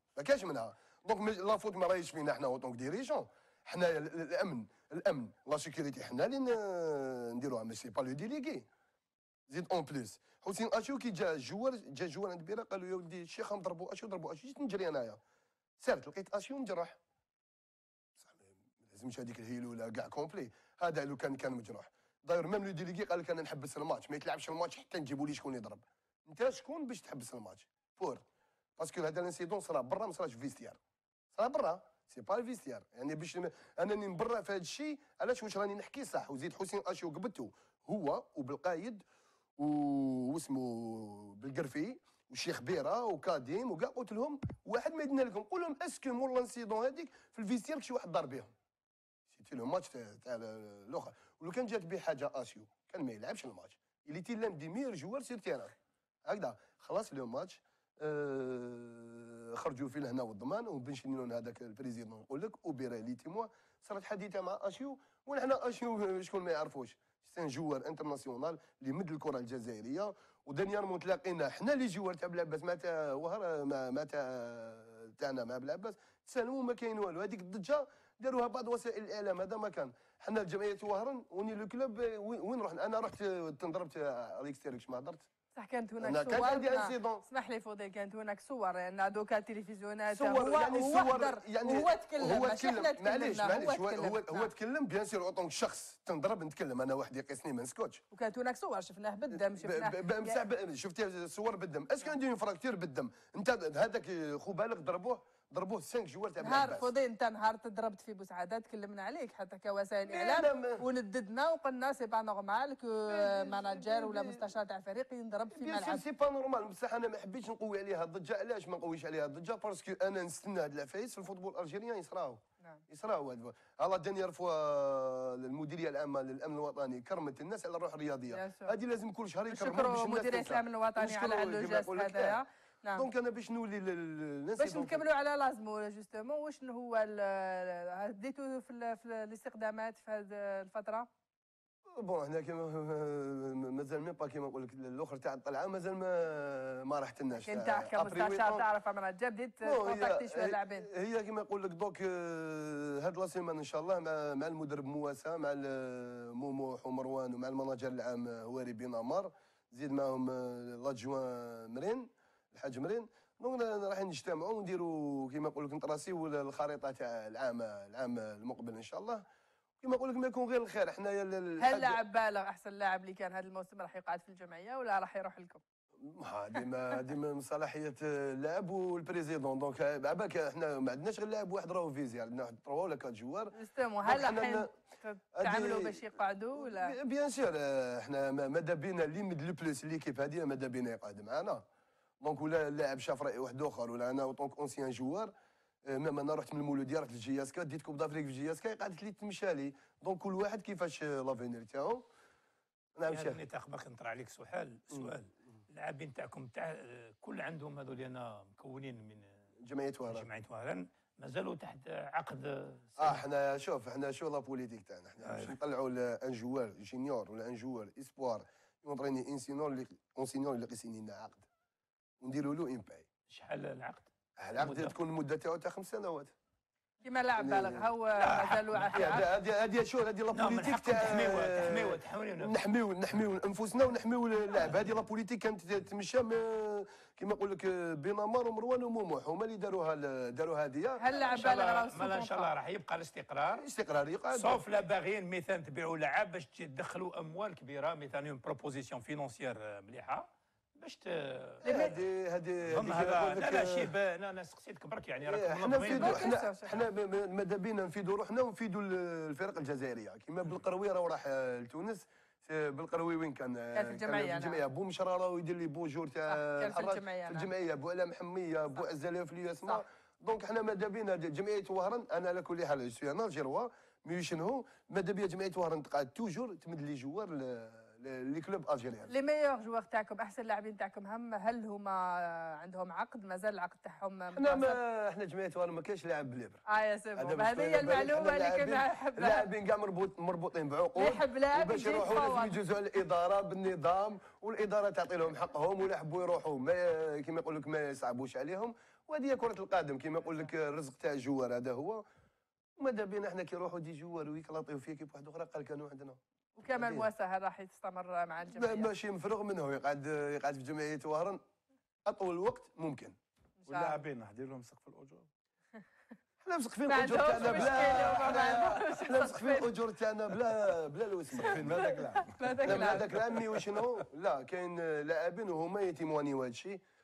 ما كاش منها. دونك لا فوت ما راهيش فينا حنا اونطونك ديريجون حنا ال- الأمن الأمن لا سيكوريتي حنا اللي نديروها ماشي با لو ديليغي زيد اون بليس حسين أشو كي جا الجوار جا الجوار عند بيرا قالوا يا ولدي الشيخ ضربوا أشو ضربوا أشو جيت نجري أنايا؟ سرت لقيت اشو مجرح ما لازمش هذيك الهيلوله كاع كومبلي. هذا لو كان كان مجروح داير ميم لو ديليغي قال لك أنا نحبس الماتش ما يتلعبش الماتش حتى نجيبوا لي شكون يضرب. أنت شكون باش تحبس الماتش؟ بور باسكو هذا الانسيدون صرا برا ما صراش في فيستيار. صرا برا. سي با الفيستيار يعني باش أنني من برا في هذا الشيء علاش واش راني نحكي؟ صح وزيد حسين اشو قبته هو وبالقايد واسمه بالقرفي. والشيخ بيرة وكاديم وكاع قلت لهم واحد ما يدنا لكم. قول لهم اسكو مور لانسيدون هذيك في الفيستيار شي واحد ضرب بهم. سيتي لو ماتش تاع الأخر. ولو كان جات به حاجة آسيو كان ما يلعبش الماتش. اللي تي لام دي مير جوار سير تيران. هكذا خلاص لو ماتش. آه خرجوا فيه لهنا والضمان وبن شنينون هذاك البريزيدون نقول لك وبيرالي تيموا صارت حديثه مع اشيو ونحنا اشيو شكون ما يعرفوش. سان جوار انترناسيونال اللي مد الكرة الجزائرية. ودانييرمون تلاقينا حنا اللي جوار تاع بلعباس مع تاع وهر مع مع تاع تاعنا مع بلعباس تسالموا ما كاين والو. هذيك الضجة داروها بعض وسائل الإعلام هذا ما كان. حنا جمعيه وهران وني لو كلوب وين رحنا؟ أنا رحت تنضربت على الاكستيريك ما هضرت. صح كانت هناك كان صور. عندي ما- انسيدون. اسمح لي فضيل كانت هناك صور. لأن دوكا التلفزيونات صور هو يعني هو صور يعني وهو تكلم هو تكلم. معليش معليش هو. هو, هو نعم. تكلم بيان سير اوطونك شخص تنضرب نتكلم. أنا واحد يقيسني ما نسكتش وكانت هناك صور شفناه بالدم شفناه ب- شفتي الصور بالدم. اسكو عندي فراكتير بالدم؟ أنت هذاك خو بالغ ضربوه؟ ضربوه 5 جوار تاع نهار. فوضي انت نهار تضربت في بوسعاده تكلمنا عليك حتى كوسائل لا، إعلام. ونددنا وقلنا سي با نورمال كو ماناجر ولا مستشار تاع فريق ينضرب في ملعب. سي با نورمال. بصح أنا ما حبيتش نقوي عليها الضجة. علاش ما نقويش عليها الضجة؟ باسكو أنا نستنى هاد العفايس في الفوتبول الالجيريان يصراو. نعم. يصراو هاد على دانيير فوا المديريه العامة للأمن الوطني كرمت الناس على الروح الرياضية. هذه لازم كل شهر يكرموا نشكروا تنسى. الأمن الوطني على هذا نعم. دونك أنا باش نولي للناس باش نكملوا على لازمو جوستومون وشنو هو بديتوا في, ال- في الاستخدامات في هذه الفترة؟ بون هنا كيما مازال ميم با كيما نقول لك الأخر تاع الطلعة مازال ما ما رحتلناش انت كمستشار تعرف ماناجر بديت بون كونتاكتي شوية هي اللاعبين. هي كيما نقول لك دوك آه، هاد لا سيمان إن شاء الله مع مع المدرب مواسى مع موموح ومروان ومع المناجر العام هواري بن عمار زيد معهم آه، لادجوان مرين. الحاج مرين دونك راح نجتمعوا ونديروا كيما نقول لك نطراسيو الخريطة تاع العام العام المقبل إن شاء الله. كيما نقول لك ما يكون غير الخير. إحنا هل لاعب بالغ أحسن لاعب اللي كان هذا الموسم راح يقعد في الجمعية ولا راح يروح لكم؟ هذه ما هذه من صلاحية اللاعب والبريزيدون. دونك بعباك إحنا ما عندناش غير لاعب واحد راهو فيزي. عندنا واحد تروا ولا كات جوار. جوستومون هل الحين تعملوا باش يقعدوا ولا؟ بيان سور إحنا ما- ماذا بينا اللي مد لو بلوس ليكيب هذه ماذا بينا يقعد معنا دونك ولا اللاعب شاف رأي واحد آخر ولا أنا اونطونك اونسيان جوار آه، ميم أنا رحت من المولوديه رحت للجياسكا ديت كوب دافريك في الجياسكا قعدت لي تمشى لي دونك كل واحد كيفاش آه، لافينير تاعو. نعم هذا شيخ. النطاق باقي نطرح عليك سؤال سؤال. اللاعبين تاعكم تاع كل عندهم هذول اللي أنا مكونين من جمعية وهران جمعية وهران مازالوا تحت عقد آه إحنا شوف إحنا شو لا بوليتيك تاعنا. إحنا باش. نطلعوا ان جوار جينيور ولا ان جوار اسبوار يونطريني ان سينور اللي اون سينور اللي قيسيني لنا عقد. ونديروا له ان باي شحال العقد؟ العقد تكون المده تاعو تاع خمس سنوات. كما لاعب بالغ هو مازالوا هذه هذه هذه شو هذه لا لا، من بوليتيك حقكم تاع تحميوها- تحميوها- تحميونا. نحميو نحميو أنفسنا ونحميو اللاعب. هذه لا بوليتيك كانت تمشى كيما نقول لك بنمار ومروان وموموح هما اللي داروها داروها هذه. هل لاعب بالغ إن شاء الله راح يبقى الاستقرار. استقرار يقعد. سوف لا باغيين مثلا تبيعوا لعاب باش تدخلوا أموال كبيرة. مثلا اون بروبوزيسيون فينونسيير مليحة. باش ت هذه هذه هذه لا لا شي با- لا أنا سقسيتك برك يعني إيه، راكم إحنا نفيدوا. إحنا ماذا بينا نفيدوا روحنا ونفيدوا ال- الفرق الجزائرية. كيما بالقروي راه راح آه، لتونس. بالقروي وين كان؟ آه، كان في الجمعية، في نعم. الجمعية. بو مشرى راه يدير لي بوجور تاع كان في في. الجمعية. بو علام حمية بو عزاليه في الياسما دونك إحنا ماذا بينا؟ جمعية وهران. أنا على كل حال سوي أنا الجيروا مي شنو ماذا بيا جمعية وهران تقعد توجور تمد لي جوار لي كلوب ألجيريان. لي ميور جوار تاعكم أحسن لاعبين تاعكم هم هل هما عندهم عقد؟ مازال العقد تاعهم إحنا؟ ما إحنا جمعية ما كاينش لاعب بليبر. آه يا باش هذه هي المعلومة اللي كنا نحبها. اللاعبين كاع مربوط مربوطين بعقود يحب لاعب يجي يروحوا. لازم يجوزوا الإدارة بالنظام والإدارة تعطي لهم حقهم ولا يحبوا يروحوا. ما كيما يقول لك ما يصعبوش عليهم. وهذه هي كرة القدم كيما يقول لك الرزق تاع الجوار هذا هو. وماذا بينا إحنا كي يروحوا دي جوار ويكلاطيو في كيب واحد أخرى قال كانوا عندنا. وكمان هذه. مواساة هل راح يستمر مع ما- الجمعية. ماشي مفرغ منه يقعد يقعد في جمعية وهران أطول وقت ممكن. واللاعبين راح دير لهم سقف الأجور. إحنا مسقفين الاجور تاعنا بلا إحنا مسقفين. الاجور تاعنا بلا بلا الوسم مسقفين ما ذاك العام. ما ذاك لا العام. هذاك العام مي وشنو؟ لا كاين لاعبين وهما يتيموانيو هذا الشيء